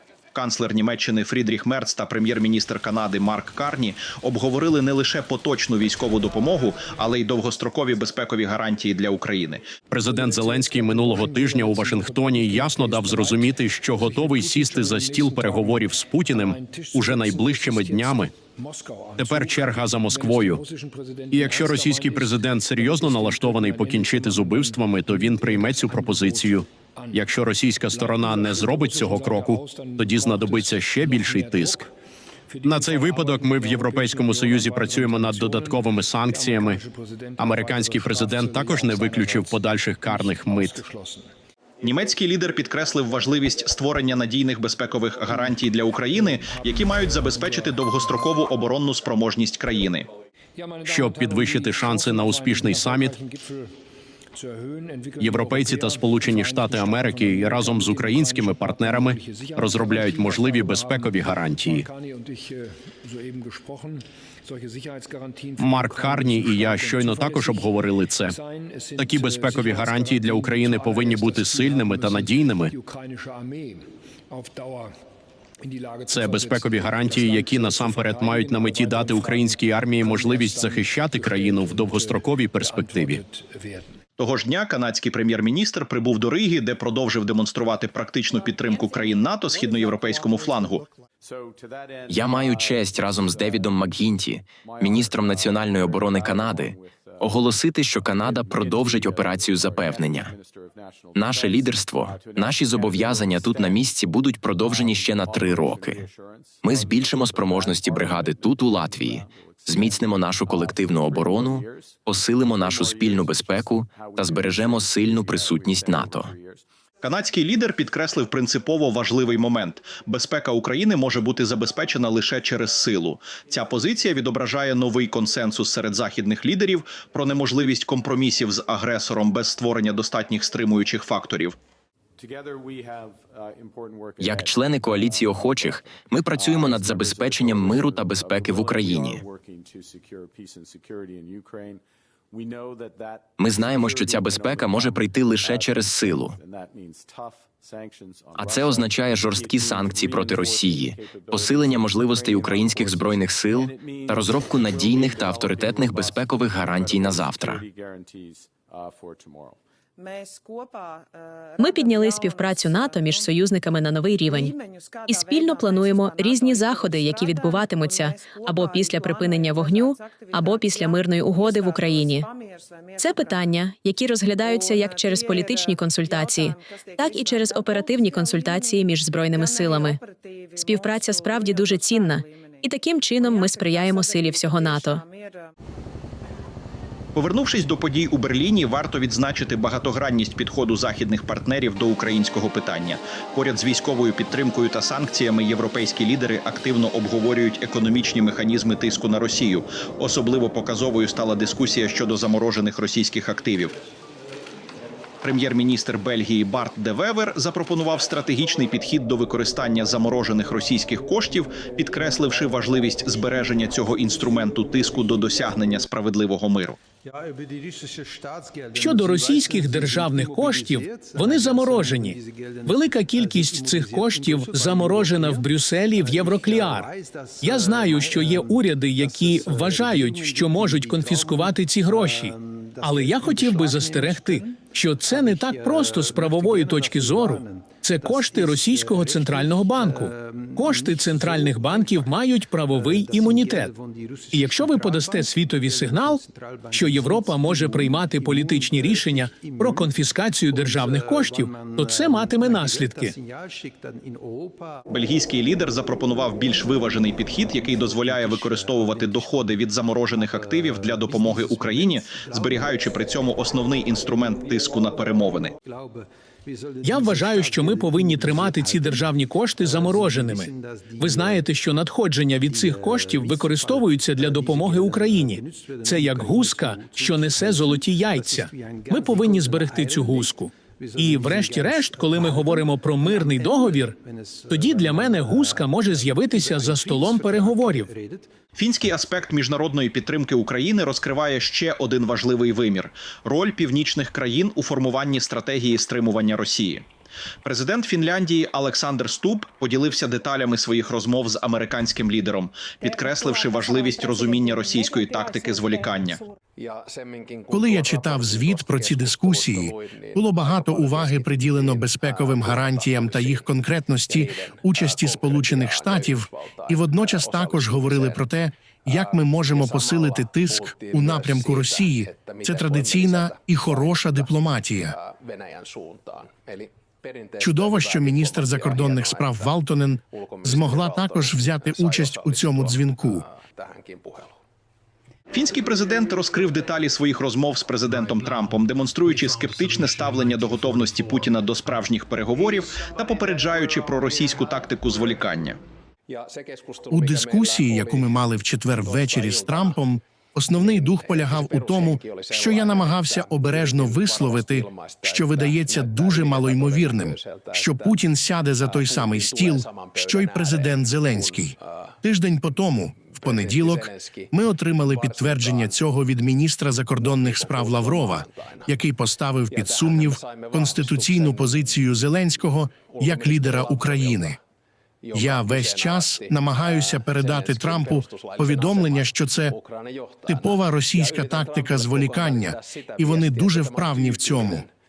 Канцлер Німеччини Фрідріх Мерц та прем'єр-міністр Канади Марк Карні обговорили не лише поточну військову допомогу, але й довгострокові безпекові гарантії для України. Президент Зеленський минулого тижня у Вашингтоні ясно дав зрозуміти, що готовий сісти за стіл переговорів з Путіним уже найближчими днями. Тепер черга за Москвою. І якщо російський президент серйозно налаштований покінчити з убивствами, то він прийме цю пропозицію. Якщо російська сторона не зробить цього кроку, тоді знадобиться ще більший тиск. На цей випадок ми в Європейському Союзі працюємо над додатковими санкціями. Американський президент також не виключив подальших карних мит. Німецький лідер підкреслив важливість створення надійних безпекових гарантій для України, які мають забезпечити довгострокову оборонну спроможність країни. Щоб підвищити шанси на успішний саміт, європейці та Сполучені Штати Америки разом з українськими партнерами розробляють можливі безпекові гарантії. Марк Харні і я щойно також обговорили це. Такі безпекові гарантії для України повинні бути сильними та надійними. Це безпекові гарантії, які насамперед мають на меті дати українській армії можливість захищати країну в довгостроковій перспективі. Того ж дня канадський прем'єр-міністр прибув до Риги, де продовжив демонструвати практичну підтримку країн НАТО східноєвропейському флангу. Я маю честь разом з Девідом Макгінті, міністром національної оборони Канади, оголосити, що Канада продовжить операцію запевнення. Наше лідерство, наші зобов'язання тут на місці будуть продовжені ще на три роки. Ми збільшимо спроможності бригади тут, у Латвії, зміцнимо нашу колективну оборону, посилимо нашу спільну безпеку та збережемо сильну присутність НАТО. Канадський лідер підкреслив принципово важливий момент: безпека України може бути забезпечена лише через силу. Ця позиція відображає новий консенсус серед західних лідерів про неможливість компромісів з агресором без створення достатніх стримуючих факторів. Як члени коаліції охочих, ми працюємо над забезпеченням миру та безпеки в Україні. Ми знаємо, що ця безпека може прийти лише через силу. А це означає жорсткі санкції проти Росії, посилення можливостей українських збройних сил та розробку надійних та авторитетних безпекових гарантій на завтра. Ми підняли співпрацю НАТО між союзниками на новий рівень і спільно плануємо різні заходи, які відбуватимуться або після припинення вогню, або після мирної угоди в Україні. Це питання, які розглядаються як через політичні консультації, так і через оперативні консультації між збройними силами. Співпраця справді дуже цінна, і таким чином ми сприяємо силі всього НАТО. Повернувшись до подій у Берліні, варто відзначити багатогранність підходу західних партнерів до українського питання. Поряд з військовою підтримкою та санкціями європейські лідери активно обговорюють економічні механізми тиску на Росію. Особливо показовою стала дискусія щодо заморожених російських активів. Прем'єр-міністр Бельгії Барт де Вевер запропонував стратегічний підхід до використання заморожених російських коштів, підкресливши важливість збереження цього інструменту тиску до досягнення справедливого миру. Щодо російських державних коштів, вони заморожені. Велика кількість цих коштів заморожена в Брюсселі в Єврокліар. Я знаю, що є уряди, які вважають, що можуть конфіскувати ці гроші. Але я хотів би застерегти, що це не так просто з правової точки зору. Це кошти російського центрального банку. Кошти центральних банків мають правовий імунітет. І якщо ви подасте світові сигнал, що Європа може приймати політичні рішення про конфіскацію державних коштів, то це матиме наслідки. Бельгійський лідер запропонував більш виважений підхід, який дозволяє використовувати доходи від заморожених активів для допомоги Україні, зберігаючи при цьому основний інструмент тиску на перемовини. Я вважаю, що ми повинні тримати ці державні кошти замороженими. Ви знаєте, що надходження від цих коштів використовуються для допомоги Україні. Це як гуска, що несе золоті яйця. Ми повинні зберегти цю гуску. І, врешті-решт, коли ми говоримо про мирний договір, тоді для мене гуска може з'явитися за столом переговорів. Фінський аспект міжнародної підтримки України розкриває ще один важливий вимір роль північних країн у формуванні стратегії стримування Росії. Президент Фінляндії Олександр Ступ поділився деталями своїх розмов з американським лідером, підкресливши важливість розуміння російської тактики зволікання. Коли я читав звіт про ці дискусії, було багато уваги приділено безпековим гарантіям та їх конкретності участі Сполучених Штатів, і водночас також говорили про те, як ми можемо посилити тиск у напрямку Росії. Це традиційна і хороша дипломатія. Чудово, що міністр закордонних справ Валтонен змогла також взяти участь у цьому дзвінку. Фінський президент розкрив деталі своїх розмов з президентом Трампом, демонструючи скептичне ставлення до готовності Путіна до справжніх переговорів та попереджаючи про російську тактику зволікання. У дискусії, яку ми мали в четвер ввечері з Трампом, основний дух полягав у тому, що я намагався обережно висловити, що видається дуже малоймовірним, що Путін сяде за той самий стіл, що й президент Зеленський. Тиждень по тому, в понеділок, ми отримали підтвердження цього від міністра закордонних справ Лаврова, який поставив під сумнів конституційну позицію Зеленського як лідера України. Я весь час намагаюся передати Трампу повідомлення, що це типова російська тактика зволікання, і вони дуже вправні в цьому.